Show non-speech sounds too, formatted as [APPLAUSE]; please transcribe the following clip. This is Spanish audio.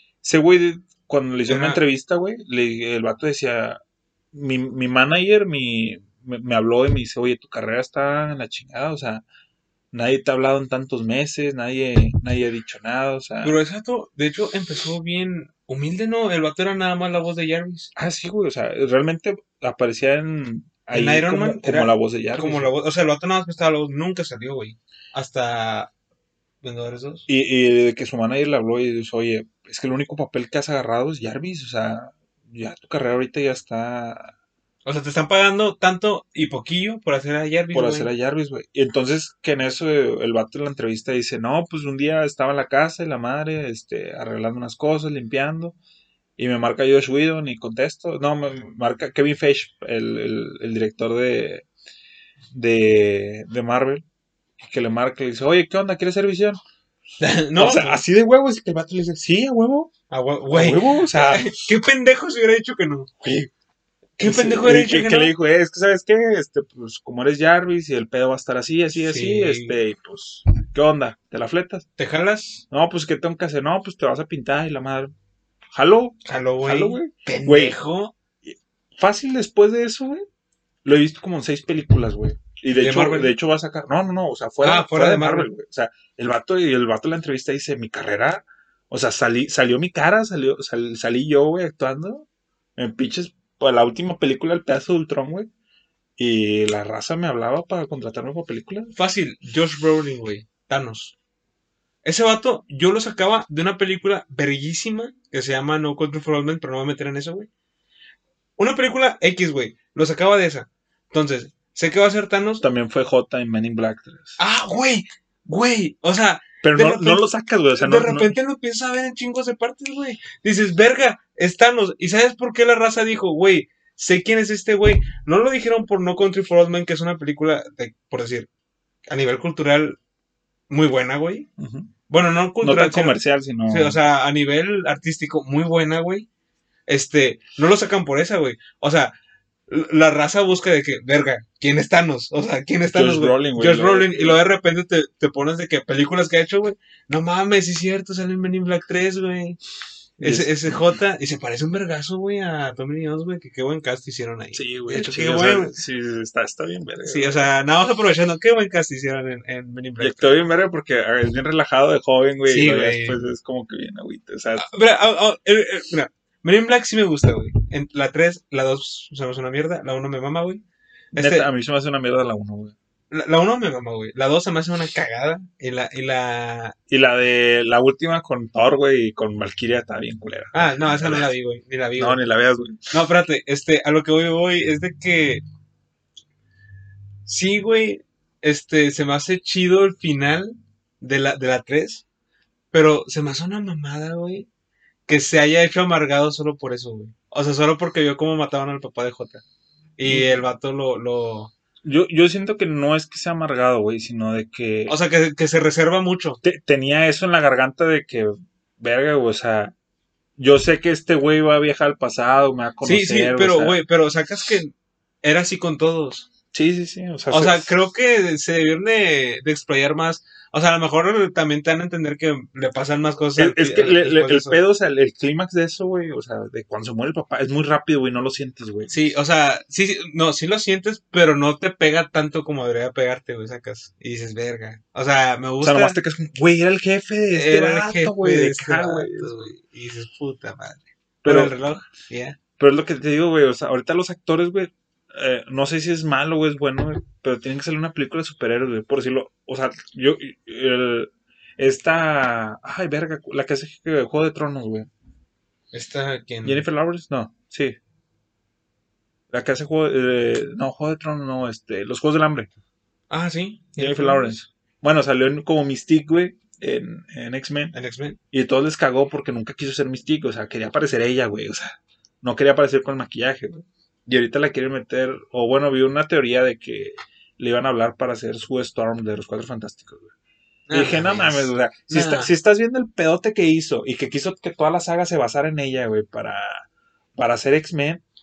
ese güey, cuando le hicieron una Ajá. entrevista, güey, le- el vato decía, mi, mi manager mi, me, me habló y me dice, oye, tu carrera está en la chingada, o sea, nadie te ha hablado en tantos meses, nadie, nadie ha dicho nada, o sea. Pero exacto, de hecho empezó bien humilde, ¿no? El vato era nada más la voz de Jarvis. Ah, sí, güey, o sea, realmente aparecía en, ahí En Iron como, Man como era- la voz de Jarvis. Como la voz, o sea, el vato nada más prestaba la voz, nunca salió, güey. Hasta Vengadores 2. Y, y de que su manager le habló y dice, oye, es que el único papel que has agarrado es Jarvis, o sea, ya tu carrera ahorita ya está O sea, te están pagando tanto y poquillo por hacer a Jarvis, por güey. [LAUGHS] hacer a Jarvis, güey. Y entonces, que en eso eh, el vato en la entrevista dice, no, pues un día estaba en la casa y la madre, este, arreglando unas cosas, limpiando, y me marca Josh Whedon y contesto, no, me marca Kevin Feige, el, el- el director de, de, de Marvel, que le marca y le dice, oye, ¿qué onda? ¿Quieres ser visión? no, o sea, así de huevos, y que el vato le dice, sí, a huevo, a hue- a güey. huevo, o sea... ¿Qué pendejo se hubiera dicho que no? Oye, ¿Qué sí, pendejo y era que, el que que no? le dijo, "Eh, es que sabes qué, este, pues como eres Jarvis y el pedo va a estar así, así, así, Sí. este, y pues, ¿qué onda? ¿Te la fletas? ¿Te jalas? No, pues, ¿qué tengo que hacer? No, pues te vas a pintar y la madre. Jalo, Jalo, güey. jalo, güey. Pendejo. Fácil después de eso, güey. Lo he visto como en seis películas, güey. Y de, ¿De hecho, Marvel? de hecho va a sacar, no, no, no, o sea, fuera, Ah, fuera, de Marvel, Marvel. güey. O sea, el vato, y el vato en la entrevista dice, mi carrera, o sea, salí, salió mi cara, salió, sal- salí yo, güey, actuando en pinches, para la última película, el pedazo de Ultron, güey. Y la raza me hablaba para contratarme para película. Fácil. Josh Brolin, güey. Thanos. Ese vato, yo lo sacaba de una película verguísima que se llama No Control for All Men, pero no me voy a meter en eso, güey. Una película X, güey. Lo sacaba de esa. Entonces, sé que va a ser Thanos. También fue J en Men in Black 3. Ah, güey. Güey. O sea, Pero de no, repente- no lo sacas, güey. O sea, no, de no- repente lo empiezas a ver en chingos de partes, güey. Dices, verga, estanos. ¿Y sabes por qué la raza dijo, güey, sé quién es este güey? No lo dijeron por No Country for Old Men, que es una película, de- por decir, a nivel cultural, muy buena, güey. Ujú. Bueno, no no cultural, tan sino- comercial, sino... sí, o sea, a nivel artístico, muy buena, güey. Este, no lo sacan por esa, güey. O sea, l- la raza busca de que, verga, ¿quién es Thanos? O sea, ¿quién es Josh Thanos, güey? Brolin, güey, Josh lo- Brolin, y luego de repente te, te pones de que películas que ha hecho, güey. No mames, sí es cierto, sale en Men in Black 3, güey. Ese, ese J, y se parece un vergazo, güey, a Tommy Lee Jones, güey, que qué buen cast hicieron ahí. Sí, güey. De hecho, sí, qué o sea, bueno. sí, está, está bien, verga. Sí, o sea, nada más aprovechando, qué buen cast hicieron en, en Men in Y Black. actuó bien verga porque ah, es bien relajado de joven, güey. Sí, y luego ya güey. después es como que bien agüita. O sea, Mira, ah, ah, eh, eh, mira, Men in Black sí me gusta, güey. En la 3, la 2 se me hace una mierda, la 1 me mama, güey. Este- neta, a mí se me hace una mierda la 1, güey. La, la 1 me mama, güey. La 2 se me hace una cagada. Y la, y la... Y la de la última con Thor, güey, y con Valkyria está bien culera. Ah, no, esa no la vi, güey. Ni la vi, No, güey. ni la veas, güey. No, espérate, este, a lo que voy, voy, es de que. Sí, güey. Este, se me hace chido el final de la, de la 3. Pero se me hace una mamada, güey, que se haya hecho amargado solo por eso, güey. O sea, solo porque vio cómo mataban al papá de Jota. Y el vato lo, lo... Yo, yo siento que no es que sea amargado, güey, sino de que O sea, que, que se reserva mucho. te- tenía eso en la garganta de que, verga, güey, o sea, yo sé que este güey va a viajar al pasado, me va a conocer. Sí, sí, o pero, sea, güey, pero sacas que era así con todos. Sí, sí, sí, o sea, O se- sea, creo que se debieron de, de explayar más. O sea, a lo mejor también te van a entender que le pasan más cosas. Es, es que al- le- le- eh, después de el eso. pedo, o sea, el, el clímax de eso, güey, o sea, de cuando se muere el papá, es muy rápido, güey, no lo sientes, güey. Sí, o sea, sí, sí, no, sí lo sientes, pero no te pega tanto como debería pegarte, güey, sacas. Y dices, verga. O sea, me O gusta. sea, nomás te quedas como, güey, era el jefe de este era el jefe vato, güey, de de este acá, vato, güey. güey. Y dices, puta madre. Pero el Pero, reloj, ya. pero es lo que te digo, güey, o sea, ahorita los actores, güey, eh, no sé si es malo o es bueno, güey, pero tienen que salir una película de superhéroes, güey, por decirlo. O sea, yo, el- esta, ay, verga, la que hace eh, Juego de Tronos, güey. Esta, ¿quién? Jennifer Lawrence, no, sí. La que hace Juego, eh, no, Juego de Tronos, no, este, Los Juegos del Hambre. Ah, sí. Jennifer Lawrence. Bueno, salió en- como Mystique, güey, en, en X-Men. El X-Men. Y todos les cagó porque nunca quiso ser Mystique. O sea, quería aparecer ella, güey. O sea, no quería aparecer con maquillaje, güey. Y ahorita la quieren meter. O bueno, vi una teoría de que le iban a hablar para hacer su Storm de los Cuatro Fantásticos, güey. Y dije, no mames, o sea, si, Ah, Nah. está- si estás viendo el pedote que hizo y que quiso que toda la saga se basara en ella, güey, para, para hacer X-Men.